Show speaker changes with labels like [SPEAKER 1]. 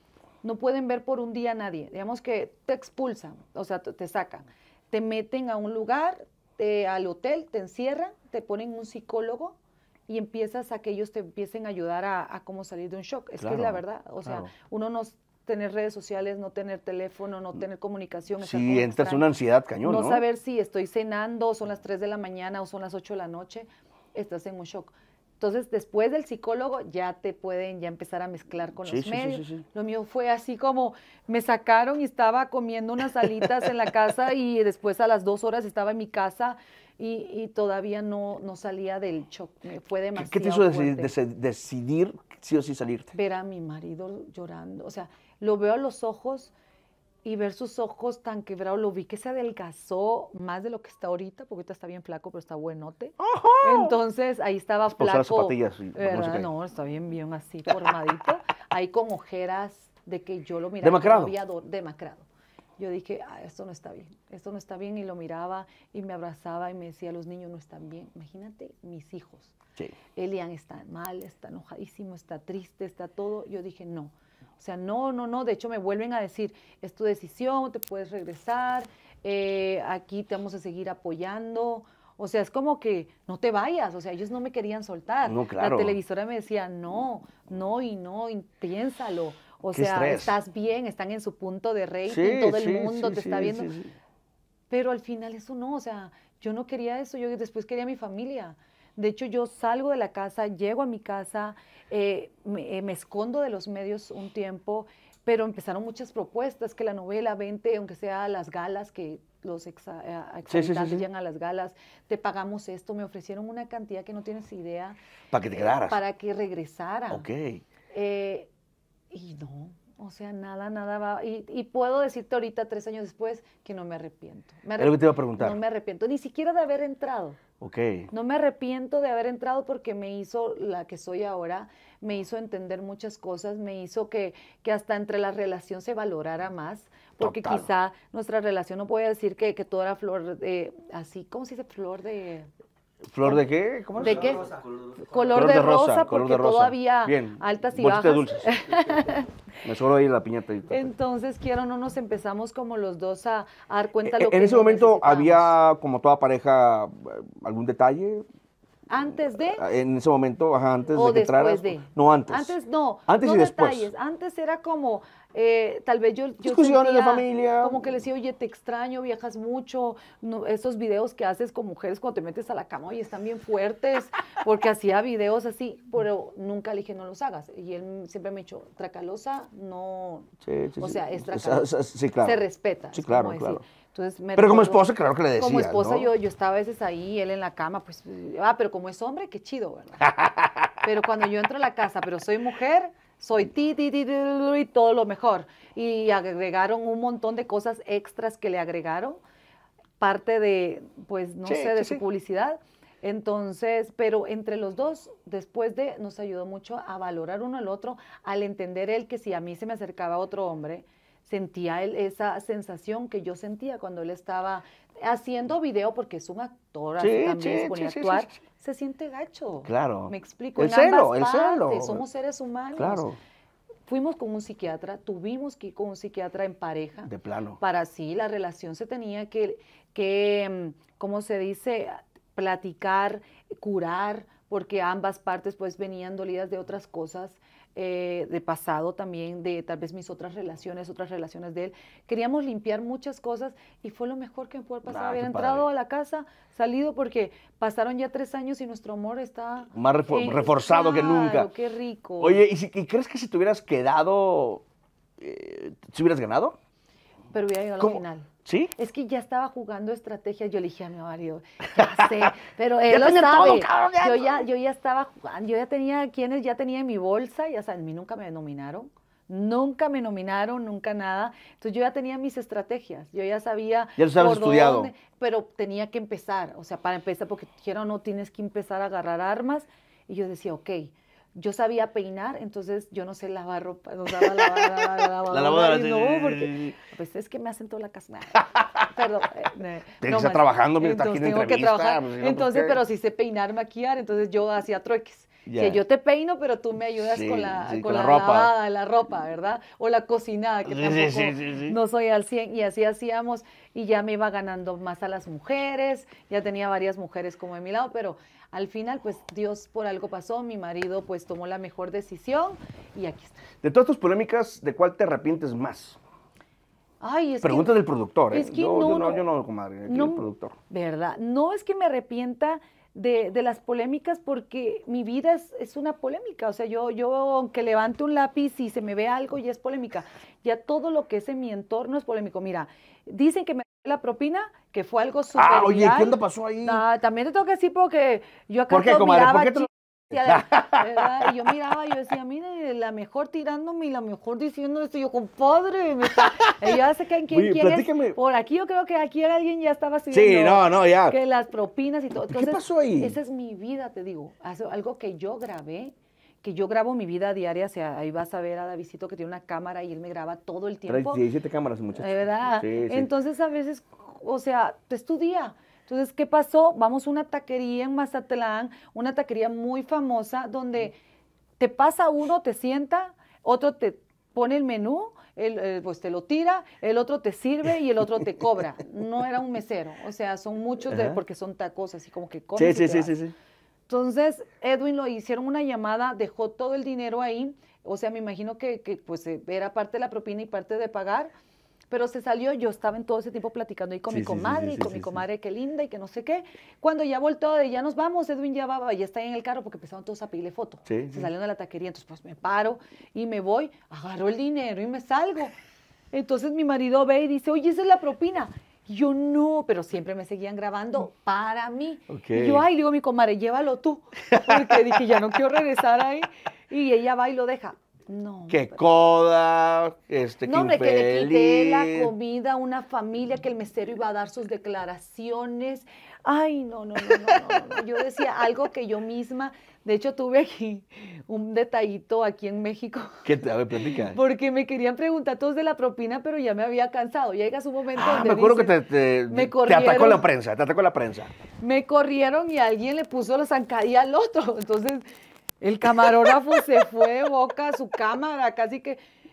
[SPEAKER 1] no pueden ver por un día a nadie. Digamos que te expulsan, o sea, te sacan. Te meten a un lugar, te- al hotel, te encierran, te ponen un psicólogo y empiezas a que ellos te empiecen a ayudar a, a cómo salir de un shock. Es que es la verdad. O sea,
[SPEAKER 2] claro.
[SPEAKER 1] uno no tener redes sociales, no tener teléfono, no tener comunicación.
[SPEAKER 2] Sí, entras en una ansiedad cañón, ¿no?
[SPEAKER 1] no saber si estoy cenando, son las 3 de la mañana o son las 8 de la noche, estás en un shock. Entonces, después del psicólogo, ya te pueden ya empezar a mezclar con
[SPEAKER 2] Sí,
[SPEAKER 1] los
[SPEAKER 2] sí,
[SPEAKER 1] medios.
[SPEAKER 2] sí, sí.
[SPEAKER 1] Lo mío fue así como me sacaron y estaba comiendo unas alitas en la casa y después a las dos horas estaba en mi casa y, y todavía no, no salía del shock. Me Fue
[SPEAKER 2] ¿Qué,
[SPEAKER 1] demasiado
[SPEAKER 2] qué te hizo decidir, decidir sí o sí salirte?
[SPEAKER 1] ver a mi marido llorando. O sea, lo veo a los ojos y ver sus ojos tan quebrados. Lo vi que se adelgazó más de lo que está ahorita, porque ahorita está bien flaco, pero está buenote. Entonces, ahí estaba
[SPEAKER 2] Esposar
[SPEAKER 1] flaco.
[SPEAKER 2] las zapatillas y no
[SPEAKER 1] está bien, bien así, formadito. ahí con ojeras de que yo lo miraba.
[SPEAKER 2] ¿Demacrado?
[SPEAKER 1] No demacrado. Yo dije, ah, esto no está bien, esto no está bien. Y lo miraba y me abrazaba y me decía, los niños no están bien. Imagínate, mis hijos.
[SPEAKER 2] Sí.
[SPEAKER 1] Elian está mal, está enojadísimo, está triste, está todo. Yo dije, no. O sea, no, no, no. De hecho, me vuelven a decir, es tu decisión, te puedes regresar, eh, aquí te vamos a seguir apoyando. O sea, es como que no te vayas. O sea, ellos no me querían soltar.
[SPEAKER 2] No, claro.
[SPEAKER 1] La televisora me decía, no, no y no, y piénsalo. O sea,
[SPEAKER 2] estrés.
[SPEAKER 1] estás bien, están en su punto de rating,
[SPEAKER 2] Sí,
[SPEAKER 1] todo el
[SPEAKER 2] sí,
[SPEAKER 1] mundo
[SPEAKER 2] sí,
[SPEAKER 1] te está viendo. Pero al final eso no, o sea, yo no quería eso, yo después quería mi familia. De hecho, yo salgo de la casa, llego a mi casa, eh, me, eh, me escondo de los medios un tiempo, pero empezaron muchas propuestas, que la novela, vente, aunque sea a las galas, que los eh,
[SPEAKER 2] Sí, sí, sí,
[SPEAKER 1] exhabitantes
[SPEAKER 2] sí.
[SPEAKER 1] llegan a las galas, te pagamos esto, me ofrecieron una cantidad que no tienes idea.
[SPEAKER 2] Para que te
[SPEAKER 1] eh,
[SPEAKER 2] quedaras.
[SPEAKER 1] para que regresara.
[SPEAKER 2] Ok.
[SPEAKER 1] Eh, y no, o sea, nada, nada va. Y, y puedo decirte ahorita, tres años después, que no me arrepiento. Me
[SPEAKER 2] Es lo que te iba a preguntar.
[SPEAKER 1] No me arrepiento, ni siquiera de haber entrado.
[SPEAKER 2] Ok.
[SPEAKER 1] No me arrepiento de haber entrado porque me hizo la que soy ahora, me hizo entender muchas cosas, me hizo que, que hasta entre la relación se valorara más, porque
[SPEAKER 2] Total.
[SPEAKER 1] quizá nuestra relación, no voy a decir que, que todo era flor de, así, ¿cómo se dice? Flor de,
[SPEAKER 2] ¿Flor de qué? ¿Cómo
[SPEAKER 1] ¿De
[SPEAKER 2] es?
[SPEAKER 1] qué?
[SPEAKER 3] Rosa.
[SPEAKER 1] Color, de, rosa,
[SPEAKER 2] color
[SPEAKER 1] porque
[SPEAKER 2] de rosa.
[SPEAKER 1] todavía
[SPEAKER 2] Bien.
[SPEAKER 1] altas y
[SPEAKER 2] Bolsita
[SPEAKER 1] bajas.
[SPEAKER 2] dulces. Me sobró ahí la piñata. ahí.
[SPEAKER 1] Entonces, quiero no, nos empezamos como los dos a, a dar cuenta
[SPEAKER 2] E-
[SPEAKER 1] lo que
[SPEAKER 2] en ese momento había, como toda pareja, eh, algún detalle.
[SPEAKER 1] Antes de
[SPEAKER 2] En ese momento, ajá, antes
[SPEAKER 1] o
[SPEAKER 2] de que
[SPEAKER 1] después
[SPEAKER 2] entraras.
[SPEAKER 1] de.
[SPEAKER 2] No, antes.
[SPEAKER 1] Antes no.
[SPEAKER 2] Antes
[SPEAKER 1] no
[SPEAKER 2] y después.
[SPEAKER 1] detalles. Antes era como, eh, tal vez yo, yo
[SPEAKER 2] Discusiones de familia.
[SPEAKER 1] Como que le decía, oye, te extraño, viajas mucho. no, esos videos que haces con mujeres cuando te metes a la cama, oye, están bien fuertes. Porque hacía videos así, pero nunca le dije, no los hagas. Y él siempre me ha dicho, Tracalosa, no.
[SPEAKER 2] Sí, sí,
[SPEAKER 1] o sea, es Tracalosa.
[SPEAKER 2] Sí, claro.
[SPEAKER 1] Se respeta.
[SPEAKER 2] Sí, claro,
[SPEAKER 1] como decir.
[SPEAKER 2] claro.
[SPEAKER 1] Entonces, me
[SPEAKER 2] Pero como esposa, claro que le decías,
[SPEAKER 1] Como esposa,
[SPEAKER 2] ¿no?
[SPEAKER 1] yo, yo estaba a veces ahí, él en la cama, pues, ah, pero como es hombre, qué chido, ¿verdad? pero cuando yo entro a la casa, pero soy mujer, soy ti, ti, ti, y todo lo mejor. Y agregaron un montón de cosas extras que le agregaron, parte de, pues, no
[SPEAKER 2] Sí,
[SPEAKER 1] sé, de
[SPEAKER 2] sí,
[SPEAKER 1] su
[SPEAKER 2] sí.
[SPEAKER 1] publicidad. Entonces, pero entre los dos, después de, nos ayudó mucho a valorar uno al otro, al entender él que si a mí se me acercaba otro hombre, sentía él esa sensación que yo sentía cuando él estaba haciendo video, porque es un actor, así
[SPEAKER 2] Sí,
[SPEAKER 1] también
[SPEAKER 2] sí,
[SPEAKER 1] se
[SPEAKER 2] sí,
[SPEAKER 1] a
[SPEAKER 2] sí,
[SPEAKER 1] actuar,
[SPEAKER 2] sí, sí.
[SPEAKER 1] se siente gacho.
[SPEAKER 2] Claro.
[SPEAKER 1] Me explico.
[SPEAKER 2] El
[SPEAKER 1] en
[SPEAKER 2] celo,
[SPEAKER 1] ambas
[SPEAKER 2] el celo.
[SPEAKER 1] partes, Somos seres humanos.
[SPEAKER 2] Claro,
[SPEAKER 1] Fuimos con un psiquiatra, tuvimos que ir con un psiquiatra en pareja
[SPEAKER 2] de plano.
[SPEAKER 1] para así la relación se tenía que, que mm, ¿cómo se dice? Platicar, curar, porque ambas partes pues venían dolidas de otras cosas, eh, de pasado también, de tal vez mis otras relaciones, otras relaciones de él. Queríamos limpiar muchas cosas y fue lo mejor que me pudo pasar
[SPEAKER 2] Ah,
[SPEAKER 1] haber
[SPEAKER 2] qué
[SPEAKER 1] entrado
[SPEAKER 2] padre.
[SPEAKER 1] a la casa, salido, porque pasaron ya tres años y nuestro amor está...
[SPEAKER 2] Más refor- reforzado que nunca.
[SPEAKER 1] Qué rico.
[SPEAKER 2] Oye, ¿y, si- y crees que si te hubieras quedado, eh, si hubieras ganado?
[SPEAKER 1] Pero hubiera llegado
[SPEAKER 2] ¿Cómo?
[SPEAKER 1] al final.
[SPEAKER 2] ¿Sí?
[SPEAKER 1] Es que ya estaba jugando estrategia. Yo le dije a mi marido, ya sé, pero él
[SPEAKER 2] Ya
[SPEAKER 1] lo sabe.
[SPEAKER 2] todo, cabrón, ya.
[SPEAKER 1] yo, ya, yo ya estaba jugando, yo ya tenía quienes ya tenía en mi bolsa, ya saben, a mí nunca me nominaron. Nunca me nominaron, nunca nada. Entonces yo ya tenía mis estrategias, yo ya sabía.
[SPEAKER 2] Ya estudiado.
[SPEAKER 1] dónde, pero tenía que empezar, o sea, para empezar, porque quiero o no, tienes que empezar a agarrar armas. Y yo decía, ok, yo sabía peinar, entonces yo no sé lavar ropa, no sabía lavar, lavar, lavar,
[SPEAKER 2] La lavadora,
[SPEAKER 1] no, porque pues es que me hacen toda la casa. Perdón. eh, eh,
[SPEAKER 2] que estar
[SPEAKER 1] más.
[SPEAKER 2] trabajando, mira, está aquí en
[SPEAKER 1] que trabajar.
[SPEAKER 2] pues, si no,
[SPEAKER 1] Entonces, pero sí sé peinar, maquillar, entonces yo hacía trueques. Que yo te peino, pero tú me ayudas
[SPEAKER 2] Sí,
[SPEAKER 1] con la,
[SPEAKER 2] sí,
[SPEAKER 1] con
[SPEAKER 2] con la
[SPEAKER 1] la,
[SPEAKER 2] ropa.
[SPEAKER 1] lavada, la ropa, ¿verdad? O la cocinada, que tampoco
[SPEAKER 2] sí, sí, sí, sí.
[SPEAKER 1] no soy al 100. Y así hacíamos, y ya me iba ganando más a las mujeres, ya tenía varias mujeres como de mi lado, pero al final, pues Dios por algo pasó, mi marido pues tomó la mejor decisión y aquí está.
[SPEAKER 2] De todas tus polémicas, ¿de cuál te arrepientes más?
[SPEAKER 1] Ay, es
[SPEAKER 2] Pregunta
[SPEAKER 1] que,
[SPEAKER 2] del productor, ¿eh?
[SPEAKER 1] es que
[SPEAKER 2] yo,
[SPEAKER 1] no,
[SPEAKER 2] yo no,
[SPEAKER 1] no.
[SPEAKER 2] yo no, comadre, aquí
[SPEAKER 1] No,
[SPEAKER 2] el productor.
[SPEAKER 1] ¿Verdad? No es que me arrepienta de, de las polémicas porque mi vida es, es una polémica. O sea, yo, yo aunque levante un lápiz y se me ve algo, ya es polémica. Ya todo lo que es en mi entorno es polémico. Mira, dicen que me la propina, que fue algo súper
[SPEAKER 2] Ah, oye. ¿qué onda pasó ahí?
[SPEAKER 1] Ah, también te tengo que decir porque yo acá
[SPEAKER 2] ¿Por qué,
[SPEAKER 1] todo
[SPEAKER 2] comadre? ¿Por
[SPEAKER 1] miraba
[SPEAKER 2] qué te lo-
[SPEAKER 1] chica, ¿verdad? Y yo miraba y yo decía, mire, la mejor tirándome y la mejor diciendo esto. Y yo, compadre, me está... Y yo hace que quién,
[SPEAKER 2] Oye,
[SPEAKER 1] quién es. Por aquí yo creo que aquí alguien ya estaba
[SPEAKER 2] Sí,
[SPEAKER 1] subiendo
[SPEAKER 2] no, no, ya.
[SPEAKER 1] que las propinas y todo.
[SPEAKER 2] ¿Qué
[SPEAKER 1] Entonces,
[SPEAKER 2] pasó ahí?
[SPEAKER 1] Esa es mi vida, te digo. Algo que yo grabé, que yo grabo mi vida diaria. O sea, ahí vas a ver a Davidito que tiene una cámara y él me graba todo el tiempo.
[SPEAKER 2] 17 cámaras, muchachos.
[SPEAKER 1] ¿De verdad?
[SPEAKER 2] Sí, sí.
[SPEAKER 1] Entonces, a veces, o sea, es tu día. Entonces, ¿qué pasó? Vamos a una taquería en Mazatlán, una taquería muy famosa, donde te pasa uno, te sienta, otro te pone el menú, el, eh, pues te lo tira, el otro te sirve y el otro te cobra. No era un mesero, o sea, son muchos de, porque son tacos, así como que
[SPEAKER 2] sí,
[SPEAKER 1] comes
[SPEAKER 2] sí,
[SPEAKER 1] y te
[SPEAKER 2] sí,
[SPEAKER 1] vas.
[SPEAKER 2] sí, sí.
[SPEAKER 1] Entonces, Edwin lo hicieron una llamada, dejó todo el dinero ahí, o sea, me imagino que, que, pues eh, era parte de la propina y parte de pagar, pero se salió, yo estaba en todo ese tiempo platicando ahí con
[SPEAKER 2] Sí,
[SPEAKER 1] mi
[SPEAKER 2] sí,
[SPEAKER 1] comadre
[SPEAKER 2] sí,
[SPEAKER 1] y con mi comadre, qué linda y que no sé qué. Cuando ya volteó de ya nos vamos, Edwin ya va, ya está ahí en el carro porque empezaron todos a pedirle foto. Se salieron de la taquería, entonces pues me paro y me voy, agarro el dinero y me salgo. Entonces mi marido ve y dice, oye, esa es la propina. Y yo no, pero siempre me seguían grabando para mí. Y yo, ay, digo a mi comadre, llévalo tú. Porque dije, ya no quiero regresar ahí. Y ella va y lo deja. No.
[SPEAKER 2] Que
[SPEAKER 1] pero-
[SPEAKER 2] coda, este,
[SPEAKER 1] no,
[SPEAKER 2] que
[SPEAKER 1] hombre, que le quité la comida a una familia, que el mesero iba a dar sus declaraciones. Ay, no, no, no, no, no, no. Yo decía algo que yo misma, de hecho tuve aquí un detallito aquí en México,
[SPEAKER 2] ¿Qué te, a ver, platica.
[SPEAKER 1] porque me querían preguntar todos de la propina, pero ya me había cansado. Llega su momento
[SPEAKER 2] Ah,
[SPEAKER 1] donde
[SPEAKER 2] me acuerdo que te, te,
[SPEAKER 1] me
[SPEAKER 2] te atacó la prensa, te atacó la prensa.
[SPEAKER 1] me corrieron y alguien le puso la zancadilla al otro. Entonces, el camarógrafo se fue boca a su cámara, casi que.